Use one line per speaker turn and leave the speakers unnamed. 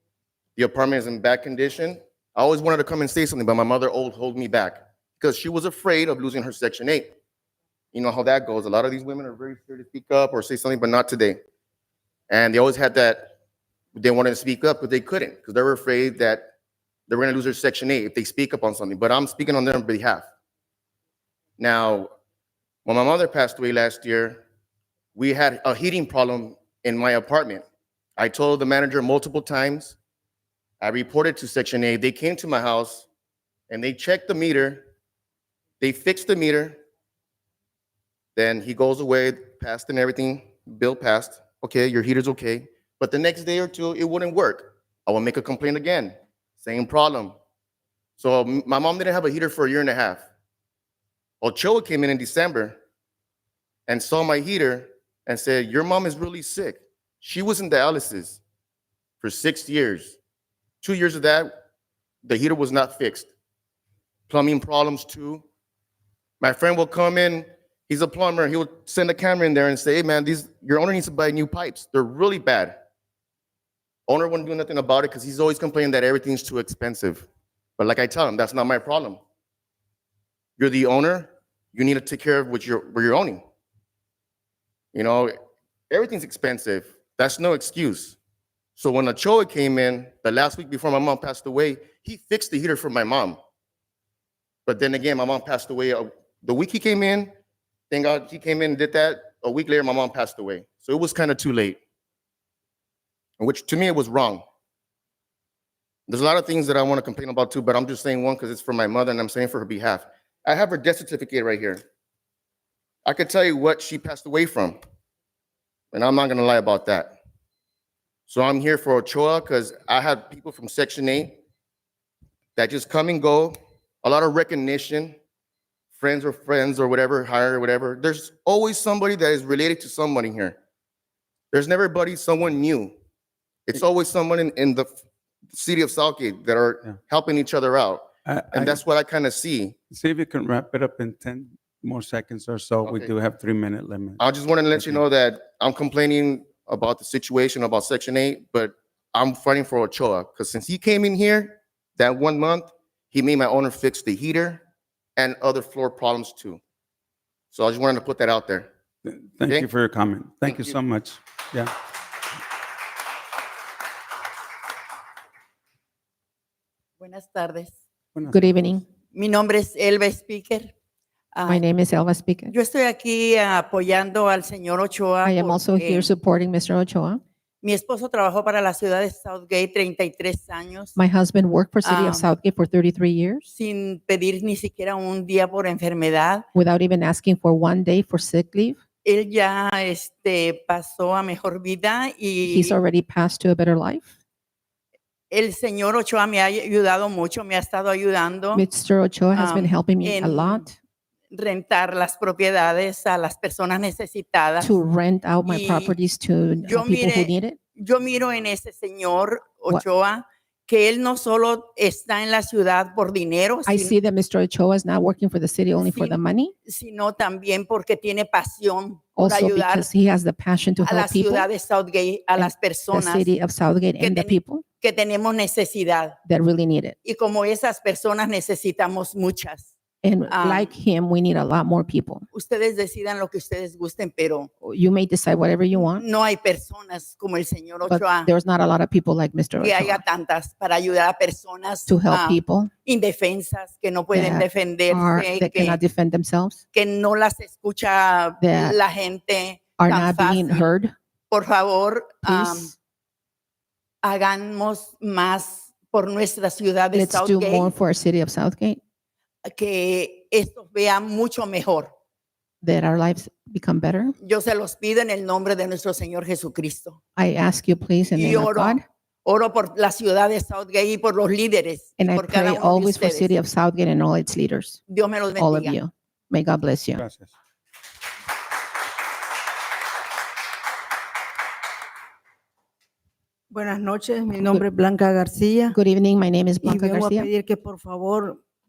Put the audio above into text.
The apartment is in bad condition. I always wanted to come and say something, but my mother old hold me back because she was afraid of losing her Section 8. You know how that goes. A lot of these women are very scared to speak up or say something, but not today. And they always had that, they wanted to speak up, but they couldn't because they were afraid that they were going to lose their Section 8 if they speak up on something. But I'm speaking on their behalf. Now, when my mother passed away last year, we had a heating problem in my apartment. I told the manager multiple times. I reported to Section 8. They came to my house and they checked the meter. They fixed the meter. Then he goes away, passed and everything, bill passed. Okay, your heater's okay. But the next day or two, it wouldn't work. I will make a complaint again. Same problem. So m- my mom didn't have a heater for a year and a half. Ochoa came in in December and saw my heater and said, Your mom is really sick. She was in dialysis for six years. Two years of that, the heater was not fixed. Plumbing problems, too. My friend will come in, he's a plumber, he will send a camera in there and say, Hey, man, these, your owner needs to buy new pipes. They're really bad. Owner wouldn't do nothing about it because he's always complaining that everything's too expensive. But like I tell him, that's not my problem. You're the owner, you need to take care of what you're, what you're owning. You know, everything's expensive. That's no excuse. So when Ochoa came in the last week before my mom passed away, he fixed the heater for my mom. But then again, my mom passed away uh, the week he came in. Thank God he came in and did that. A week later, my mom passed away. So it was kind of too late, which to me it was wrong. There's a lot of things that I want to complain about too, but I'm just saying one because it's for my mother and I'm saying for her behalf. I have her death certificate right here. I could tell you what she passed away from. And I'm not gonna lie about that. So I'm here for Ochoa because I have people from Section 8 that just come and go, a lot of recognition, friends or friends or whatever, hire or whatever. There's always somebody that is related to someone in here. There's never buddy, someone new. It's always someone in, in the f- city of Southgate that
Yeah.
are helping each other out.
I- I-
And that's what I kind of see.
See if you can wrap it up in 10 more seconds or so. We
Okay. Uh,
do have three-minute limit.
I just wanted to let you
Okay.
know that I'm complaining about the situation about Section 8, but I'm fighting for Ochoa because since he came in here that one month, he made my owner fix the heater and other floor problems too. So I just wanted to put that out there.
Th- Thank
Okay.
you for your comment. Thank
Thank
you
you.
so much. Yeah.
Buenas tardes.
Buenas-
Good evening.
Mi nombre es Elba Speaker. Ah,
My name is Elva Speaker.
yo estoy aquí ah, apoyando al señor Ochoa.
I am also
porque
here supporting Mr. Ochoa.
mi esposo trabajó para la ciudad de Southgate 33 años
My husband worked for City
Um,
of Southgate for 33 years
sin pedir ni siquiera un día por enfermedad.
without even asking for one day for sick leave.
Él ya este, pasó a mejor vida y
He's already passed to a better life.
el señor Ochoa me ha ayudado mucho, me ha estado ayudando a
Mr. Ochoa has been
Oh. um,
helping me a
en-
lot
rentar las propiedades a las personas necesitadas.
to rent out my
y
properties to uh,
yo
people who
mire-
need it.
yo miro en ese señor
What-
Ochoa que él no solo está en la ciudad por dinero,
I
sin-
see that Mr. Ochoa is not working for the city only for
Sin-
the money,
sino también porque tiene pasión por
also
ayudar
because he has the passion to
a la
help people,
ciudad de Southgate, a
and
las
the
personas
city of Southgate
que
and the
teni-
people
que tenemos necesidad.
that really need it.
Y como esas personas necesitamos muchas.
And
Um,
like him, we need a lot more people.
Ustedes decidan lo que ustedes gusten, pero
You may decide whatever you want.
no hay personas como el señor Ochoa
but there's not a lot of people like Mr.
que haya
Ochoa
tantas para ayudar a personas
to help
Um,
ah,
people
indefensas que no pueden
that
defenderse,
are,
que,
that cannot defend themselves,
que no las escucha
that
la gente.
are
tan
not being
fácil.
heard.
Por favor,
Um,
am,
Please,
hagamos más por nuestra ciudad de
let's do more
Southgate,
for our city of Southgate,
que esto vea mucho mejor.
that our lives become better.
Yo se los pido en el nombre de nuestro Señor Jesucristo.
I ask you, please, in the
Y
name of
oro,
God,
oro por la ciudad de Southgate y por los líderes, y
and I
por cada
pray
uno de
always for city
ustedes.
of Southgate and all its leaders,
Dios me los
all of
bendiga.
you. May God bless you.
Gracias.
Buenas noches, mi nombre es Blanca García
Good evening. My name is
y
Blanca
vengo a
Garcia.
pedir que por favor